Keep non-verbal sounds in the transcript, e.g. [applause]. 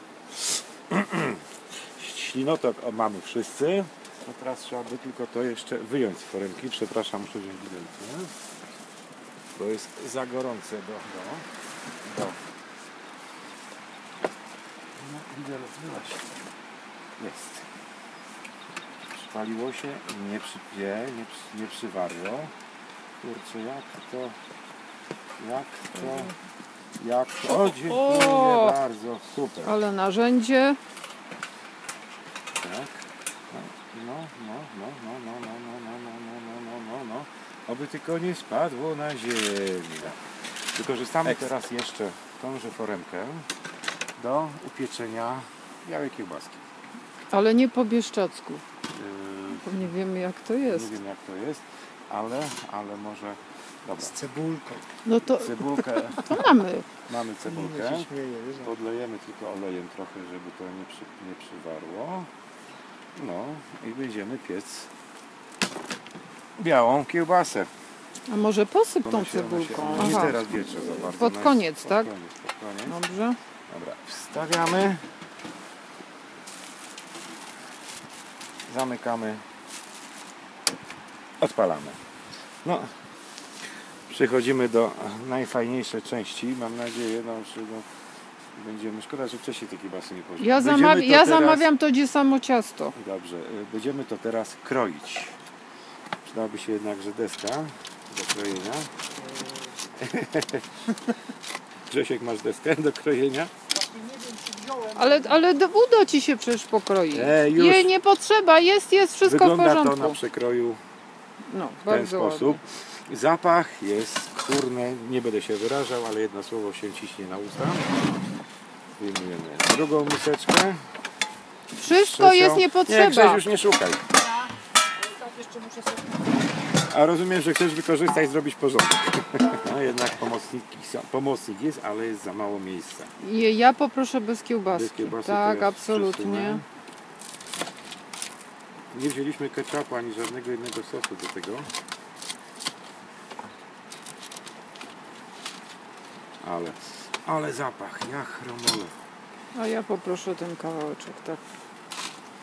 [clears throat] Ślinotok mamy wszyscy. No teraz trzeba by tylko to jeszcze wyjąć z foremki. Przepraszam, muszę wziąć widelce. Bo jest za gorące do... do, do. No, widelec wyłaś. Jest. Przypaliło się, nie przypie, nie, przy- nie przywarło. Kurczę, jak to... Jak to... Jak to... O, dziękuję O! bardzo. Super. Ale narzędzie. Tak. No, no, no, no, no, no, no, no, no, no, no, no, no, no. Oby tylko nie spadło na ziemię. Wykorzystamy teraz jeszcze tąże foremkę do upieczenia białej kiełbaski. Ale nie po bieszczacku. Yy, nie wiemy jak to jest. Nie wiem jak to jest, ale, ale może... Dobra, Z cebulką. No to, cebulkę, to mamy. mamy cebulkę. No. Podlejemy tylko olejem trochę, żeby to nie, przy, nie przywarło. No i będziemy piec białą kiełbasę. A może posyp tą cebulką? Nie Aha. teraz wietrze za bardzo. Pod koniec, pod tak? Koniec, pod koniec. Dobrze. Dobra, wstawiamy. Zamykamy. Odpalamy. No, przechodzimy do najfajniejszej części. Mam nadzieję, no, że no, będziemy. Szkoda, że wcześniej takie basy nie poszły. Ja, ja teraz- zamawiam to gdzie samo ciasto. Dobrze, y, będziemy to teraz kroić. Przydałaby się jednakże deska do krojenia. [laughs] Grzesiek, masz deskę do krojenia? Ale, ale uda ci się przecież pokroić. E, już. Jej nie potrzeba, jest, jest wszystko w Wygląda to porządku. na przekroju No, w ten sposób. ładnie. Zapach jest kurny, nie będę się wyrażał, ale jedno słowo się ciśnie na usta. Wyjmujemy drugą miseczkę. Wszystko trzecią. jest Nie, niepotrzeba. Grześ, już nie szukaj. A rozumiem, że chcesz wykorzystać, zrobić porządek. [laughs] No jednak pomocniki są, pomocnik jest, ale jest za mało miejsca. Je- Ja poproszę bez kiełbaski. Bez kiełbasy tak, absolutnie. przesunę. Nie wzięliśmy ketchupu ani żadnego innego sosu do tego. Ale, ale zapach, ja chromolę. A ja poproszę ten kawałeczek, tak.